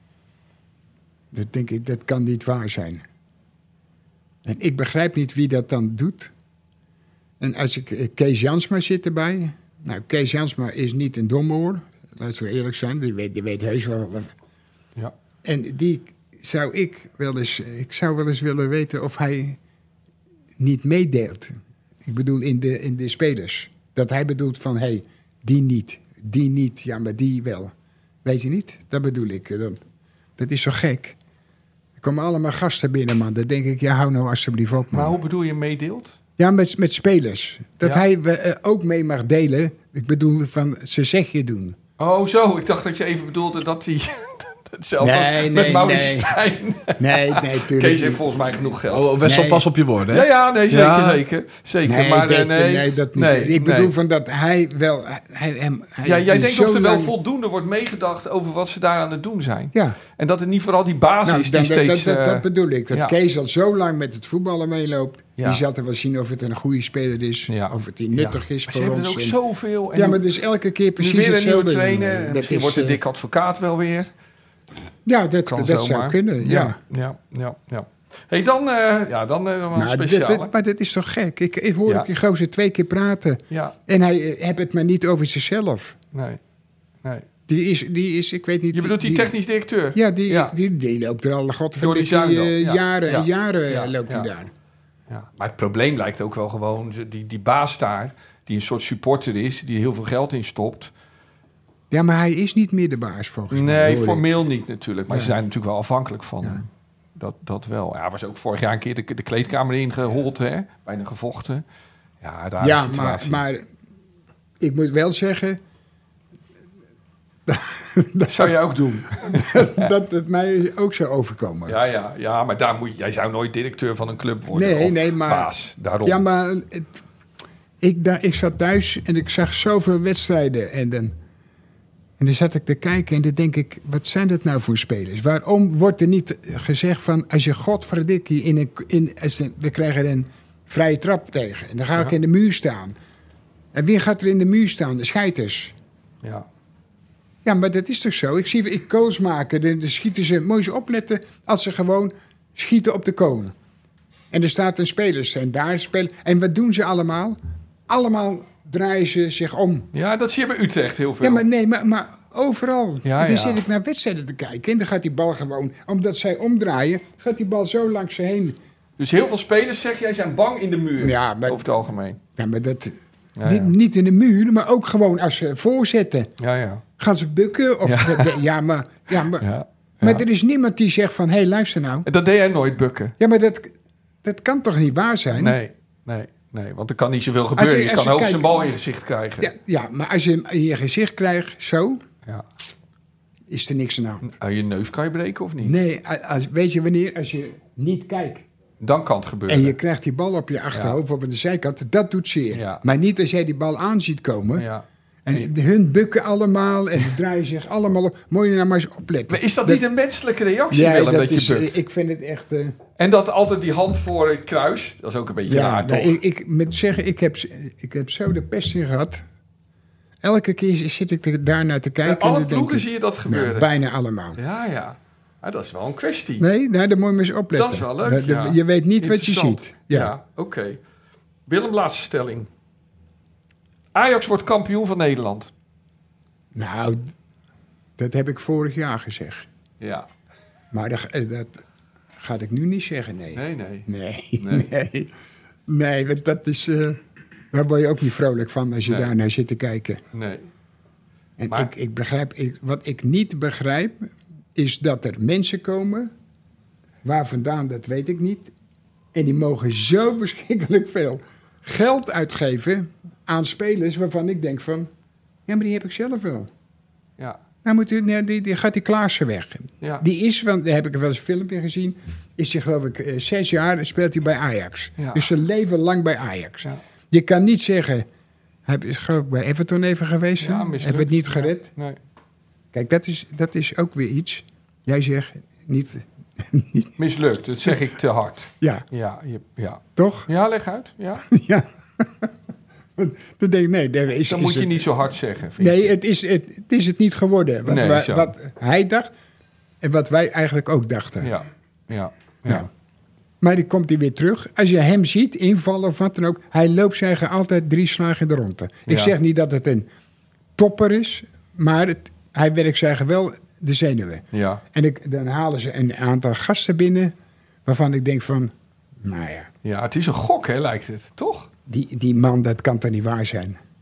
Dat denk ik, dat kan niet waar zijn. En ik begrijp niet wie dat dan doet. En als ik, eh, Kees Jansma zit erbij. Nou, Kees Jansma is niet een domoor. Laten we eerlijk zijn, die weet, die weet heus wel. Ja. En die zou ik wel eens, ik zou wel eens willen weten of hij niet meedeelt. Ik bedoel, in de, in de spelers. Dat hij bedoelt van, hé, hey, die niet, die niet, ja, maar die wel. Weet je niet? Dat bedoel ik. eh, Dat, dat is zo gek. Er komen allemaal gasten binnen, man. Dan denk ik, ja, hou nou alsjeblieft op, man. Maar hoe bedoel je meedeelt? Ja, met, met spelers. Dat Ja. hij eh, ook mee mag delen. Ik bedoel, van, ze zeg je doen. Oh, zo. Ik dacht dat je even bedoelde dat hij... Hetzelfde Nee, als met nee, Mauri nee. Stijn. Nee, nee, tuurlijk Kees heeft niet. volgens mij genoeg geld. Oh, Wessel, Nee. pas op je woorden. hè? ja, ja, nee, zeker, Ja. zeker. Zeker, Nee, maar eh, dat, nee. nee, dat niet. nee, ik nee. bedoel van dat hij wel... Hij, hem, hij Ja, jij is denkt zo dat er wel lang- voldoende wordt meegedacht over wat ze daar aan het doen zijn. Ja, En dat het niet vooral die basis nou, is die dat, dat, steeds... dat, dat- dat eh, bedoel ik. Dat ja. Kees al zo lang met het voetballen meeloopt. Ja. Die zal er wel zien of het een goede speler is. Ja. Of het die nuttig ja. is Maar voor ze hebben ons. er ook En- zoveel. En ja, maar dus elke keer nu precies weer een nieuwe hetzelfde. trainer. Dat Misschien is, wordt de eh, dik advocaat wel weer. Ja, dat, Kan dat zou zomaar. kunnen, ja. Ja, ja, ja. ja. hey, dan, eh, ja, dan eh, wel een Maar, speciaal. Nou, dit- dit- maar dat is toch gek? Ik, ik hoor Ja. ook die gozer twee keer praten. Ja, En hij eh, heeft het maar niet over zichzelf. nee. nee. Die is, die is ik weet niet... Je bedoelt die technisch directeur? Ja, die, Ja. Die, die loopt er al Jordi godverdikkie Zuidam, eh, ja. jaren en Ja. jaren Ja. eh, loopt Ja. hij daar. Ja, maar het probleem lijkt ook wel gewoon ze- die, die baas daar, die een soort supporter is, die heel veel geld in stopt. Ja, maar hij is niet meer de baas volgens mij. Nee, hoor ik. formeel niet natuurlijk, maar Ja. ze zijn natuurlijk wel afhankelijk van. hem. Dat, dat wel. Ja, hij was ook vorig jaar een keer de, de kleedkamer ingehold, hè? Bijna gevochten. Ja, daar Ja, is de maar, situatie. maar ik moet wel zeggen Dat zou jij ook doen. dat het mij ook zou overkomen. Ja, Ja, ja, ja maar daar moet, je- jij zou nooit directeur van een club worden. Nee, of nee, maar- baas. Daarom. maar het- ik, da- ik zat thuis en ik zag zoveel wedstrijden. En dan, en dan zat ik te kijken en dan denk ik, wat zijn dat nou voor spelers? Waarom wordt er niet gezegd van, als je godverdikkie in een... In, als een- we krijgen een vrije trap tegen en dan ga ik in de muur staan. En wie gaat er in de muur staan? De scheiters. ja. Ja, maar dat is toch zo? Ik zie ik koons maken. Dan dan schieten ze. Moet je eens opletten als ze gewoon schieten op de koon. En er staat een speler. En daar spelen. En wat doen ze allemaal? Allemaal draaien ze zich om. ja, dat zie je bij Utrecht heel veel. Ja, maar nee, maar, maar overal. Ja, en dan ja. zit ik naar wedstrijden te kijken. En dan gaat die bal gewoon, omdat zij omdraaien, gaat die bal zo langs ze heen. Dus heel veel spelers, zeg jij, zijn bang in de muur. Ja, maar- Over het algemeen. Ja, maar dat. Ja, niet, ja. niet in de muur, maar ook gewoon als ze voorzetten. Ja, ja. Gaan ze bukken? Of, ja. maar, ja, maar, ja. maar er is niemand die zegt van, hé, hey, luister nou. En Dat deed jij nooit, bukken. Ja, maar dat, Dat kan toch niet waar zijn? Nee, nee, nee. Want er kan niet zoveel Als gebeuren. je- Je, als kan je ook kijkt- zijn bal in je gezicht krijgen. Ja, ja, maar als je hem in je gezicht krijgt, zo, Ja. is er niks aan de hand. Aan Nou, je neus kan je breken of niet? Nee, a- als, weet je wanneer? Als je niet kijkt Dan kan het gebeuren. en je krijgt die bal op je achterhoofd of op de zijkant, dat doet zeer. Ja. Maar niet als jij die bal aan ziet komen. ja. En hun bukken allemaal en die draaien zich allemaal op. Moet je nou maar eens opletten. Maar is dat, niet een menselijke reactie, Ja, Willem, dat, dat je is, bukt? Ik vind het echt... eh, En dat altijd die hand voor het kruis, dat is ook een beetje Ja, raar, nou, toch? ik, ik moet zeggen, ik heb, z- ik heb zo de pest in gehad. Elke keer zit ik er- daarnaar te Bij kijken. en alle dan denk ploegen ik, zie je dat nou, gebeuren. bijna allemaal. Ja, ja. Ah, dat is wel een kwestie. Nee, nou, daar moet je maar eens opletten. Dat is wel leuk, Dat- dat- ja. Je weet niet wat je Interessant. ziet. Ja, Ja. oké. Willem, laatste stelling. Ajax wordt kampioen van Nederland. Nou, d- dat heb ik vorig jaar gezegd. Ja. Maar dat, eh, dat ga ik nu niet zeggen, nee. Nee, nee. Nee, Nee. nee. Nee, want dat is... eh, daar word je ook niet vrolijk van als je Nee. daarnaar zit te kijken. Nee. En Maar- ik, ik begrijp, ik, wat ik niet begrijp, is dat er mensen komen, waar vandaan, dat weet ik niet. En die mogen zo verschrikkelijk veel geld uitgeven aan spelers waarvan ik denk van, ja, maar die heb ik zelf wel. Ja. Nou, moet u, nou, die, die gaat die Klaassen weg. Ja. Die is, want daar heb ik wel eens een filmpje gezien, is hij geloof ik eh, zes jaar en speelt hij bij Ajax. Ja. Dus zijn leven lang bij Ajax. Ja. Je kan niet zeggen, hij is geloof ik bij Everton even geweest, Ja, hè? mislukt. hebben we het niet gered. Nee. Kijk, dat is, dat is ook weer iets. Jij zegt niet. Mislukt, dat zeg ik te hard. Ja, Ja, je, ja. toch? ja leg uit. Ja. Ja. Dan denk ik, nee, dat is, Dan is moet je het, niet zo hard zeggen. vind ik. Nee, het is het, het is het niet geworden. Wat, Nee, wa- zo. wat hij dacht en wat wij eigenlijk ook dachten. Ja. Ja. ja. Nou, Maar die komt hij weer terug. Als je hem ziet invallen of wat dan ook, hij loopt zeggen altijd drie slagen in de ronde. Ik Ja. zeg niet dat het een topper is, maar het, hij werkt zeggen wel de zenuwen. ja. En ik, dan halen ze een aantal gasten binnen waarvan ik denk van, nou ja, Ja, het is een gok, hè, lijkt het. Toch? die, die man, dat kan toch niet waar zijn,